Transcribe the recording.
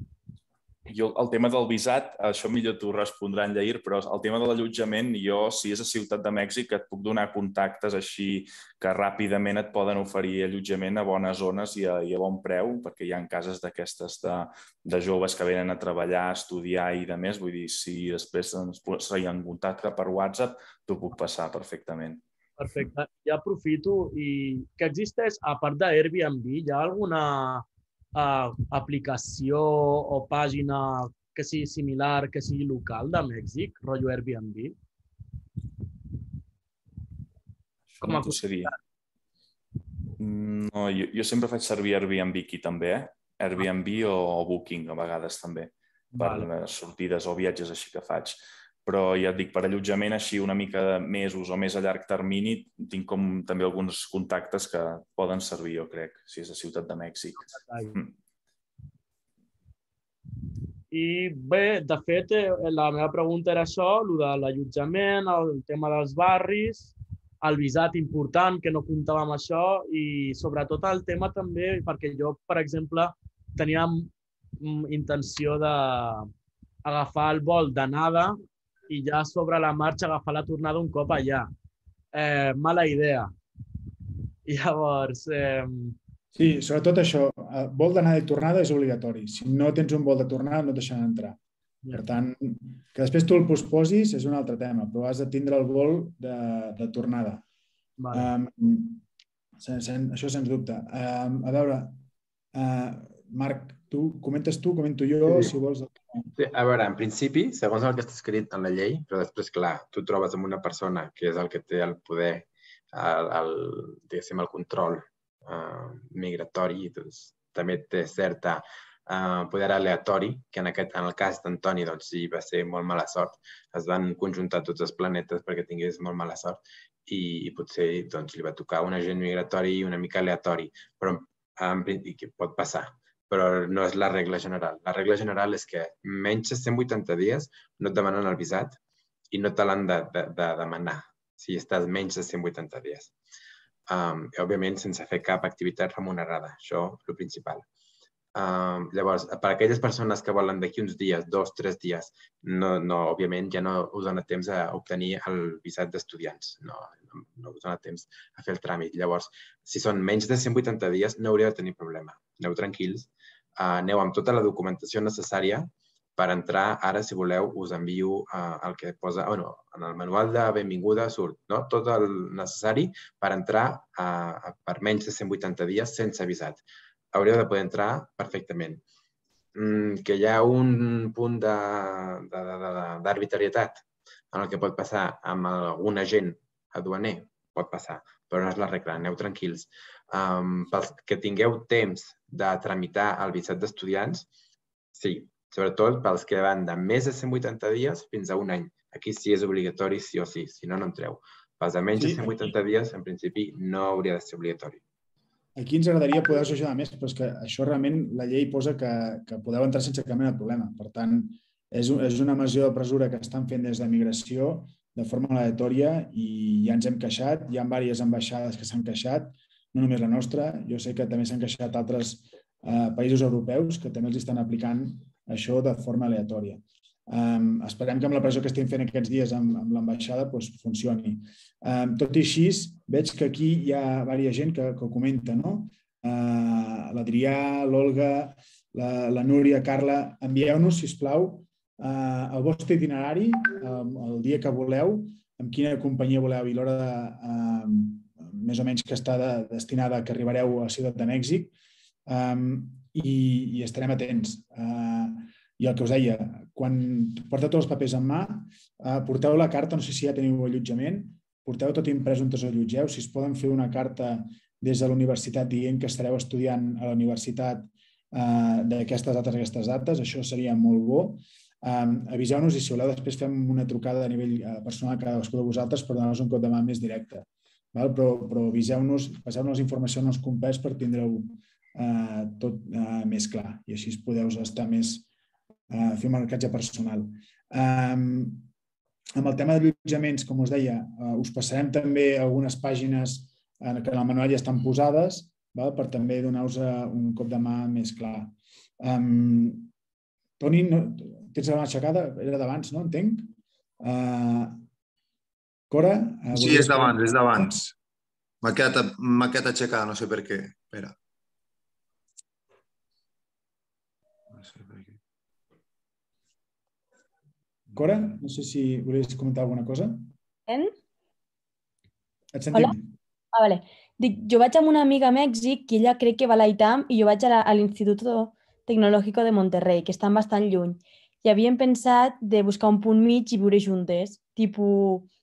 jo, el tema del visat, això millor t'ho respondrà en Lleir, però el tema de l'allotjament, jo, si és a Ciutat de Mèxic, et puc donar contactes així que ràpidament et poden oferir allotjament a bones zones i a, i a bon preu, perquè hi ha cases d'aquestes de, de joves que venen a treballar, a estudiar i de més. Vull dir, si després ens posem en contacte per WhatsApp, t'ho puc passar perfectament. Perfecte. Ja aprofito i que existeix, a part d'Airbnb, hi ha alguna uh, aplicació o pàgina que sigui similar, que sigui local de Mèxic, rotllo Airbnb? Com a no seria. No, jo, jo sempre faig servir Airbnb aquí també, eh? Airbnb o, o Booking a vegades també, per vale. sortides o viatges així que faig però ja et dic, per allotjament així una mica de mesos o més a llarg termini, tinc com també alguns contactes que poden servir, jo crec, si és a Ciutat de Mèxic. Mm. I bé, de fet, eh, la meva pregunta era això, el de l'allotjament, el tema dels barris, el visat important, que no comptava amb això, i sobretot el tema també, perquè jo, per exemple, tenia intenció de agafar el vol d'anada i ja sobre la marxa agafar la tornada un cop allà. Eh, mala idea. I llavors... Eh... Sí, sobretot això, el eh, vol d'anada i tornada és obligatori. Si no tens un vol de tornada no et deixen entrar. Per tant, que després tu el posposis és un altre tema, però has de tindre el vol de, de tornada. Vale. Um, sen, sen, això sens dubte. Um, a veure, uh, Marc, tu comentes tu, comento jo, sí. si vols. Sí, a veure, en principi, segons el que està escrit en la llei, però després, clar, tu trobes amb una persona que és el que té el poder, el, el diguéssim, el control uh, migratori, doncs, també té certa uh, poder aleatori, que en, aquest, en el cas d'Antoni doncs, sí, va ser molt mala sort. Es van conjuntar tots els planetes perquè tingués molt mala sort i, i potser doncs, li va tocar un agent migratori una mica aleatori, però en principi pot passar però no és la regla general. La regla general és que menys de 180 dies no et demanen el visat i no te l'han de, de, de demanar si estàs menys de 180 dies. Um, i, òbviament, sense fer cap activitat remunerada. Això el principal. Um, llavors, per a aquelles persones que volen d'aquí uns dies, dos, tres dies, no, no, òbviament ja no us dona temps a obtenir el visat d'estudiants. No, no, no us dona temps a fer el tràmit. Llavors, si són menys de 180 dies, no hauria de tenir problema. Aneu tranquils, aneu amb tota la documentació necessària per entrar. Ara, si voleu, us envio uh, el que posa... Bueno, en el manual de benvinguda surt no? tot el necessari per entrar uh, per menys de 180 dies sense visat hauríeu de poder entrar perfectament. Mm, que hi ha un punt d'arbitrarietat en el que pot passar amb algun agent aduaner, pot passar, però no és la regla, aneu tranquils. Um, pels que tingueu temps de tramitar el visat d'estudiants, sí, sobretot pels que van de més de 180 dies fins a un any. Aquí sí és obligatori, sí o sí, si no, no entreu. Pels de menys Sí, de 180 dies, en principi, no hauria de ser obligatori. Aquí ens agradaria poder-vos ajudar més, però és que això realment la llei posa que, que podeu entrar sense cap mena de problema. Per tant, és, és una mesura de presura que estan fent des de migració de forma aleatòria i ja ens hem queixat. Hi ha diverses ambaixades que s'han queixat, no només la nostra. Jo sé que també s'han queixat altres eh, països europeus que també els estan aplicant això de forma aleatòria. Um, esperem que amb la pressió que estem fent aquests dies amb, amb l'ambaixada doncs, funcioni. Um, tot i així, veig que aquí hi ha diversa gent que, que ho comenta, no? Uh, L'Adrià, l'Olga, la, la Núria, Carla, envieu-nos, si us plau, uh, el vostre itinerari, um, el dia que voleu, amb quina companyia voleu i l'hora de, um, més o menys que està de, destinada que arribareu a Ciutat de Mèxic um, i, i estarem atents. Uh, i el que us deia, quan porteu tots els papers en mà, eh, porteu la carta, no sé si ja teniu allotjament, porteu tot imprès on us allotgeu, si es poden fer una carta des de la universitat dient que estareu estudiant a la universitat eh, d'aquestes dates aquestes dates, això seria molt bo. Um, Aviseu-nos i si voleu després fem una trucada a nivell eh, personal a cadascú de vosaltres per donar-nos un cop de mà més directe. Val? Però, però aviseu-nos, passeu-nos informació en els compers per tindreu eh, tot eh, més clar i així podeu estar més, eh, fer un marcatge personal. Um, amb el tema d'allotjaments, com us deia, uh, us passarem també algunes pàgines eh, que en el manual ja estan posades val? per també donar-vos uh, un cop de mà més clar. Um, Toni, no, tens la mà aixecada? Era d'abans, no? Entenc. Uh, Cora? Uh, Sí, és d'abans, és d'abans. M'ha quedat, quedat aixecada, no sé per què. Espera. No sé per què. Cora, no sé si volies comentar alguna cosa. En? Et sentim. Hola? Ah, vale. Dic, jo vaig amb una amiga a Mèxic i ella crec que va a l'ITAM i jo vaig a la- a l'Institut Tecnològic de Monterrey, que estan bastant lluny. I havíem pensat de buscar un punt mig i viure juntes, tipus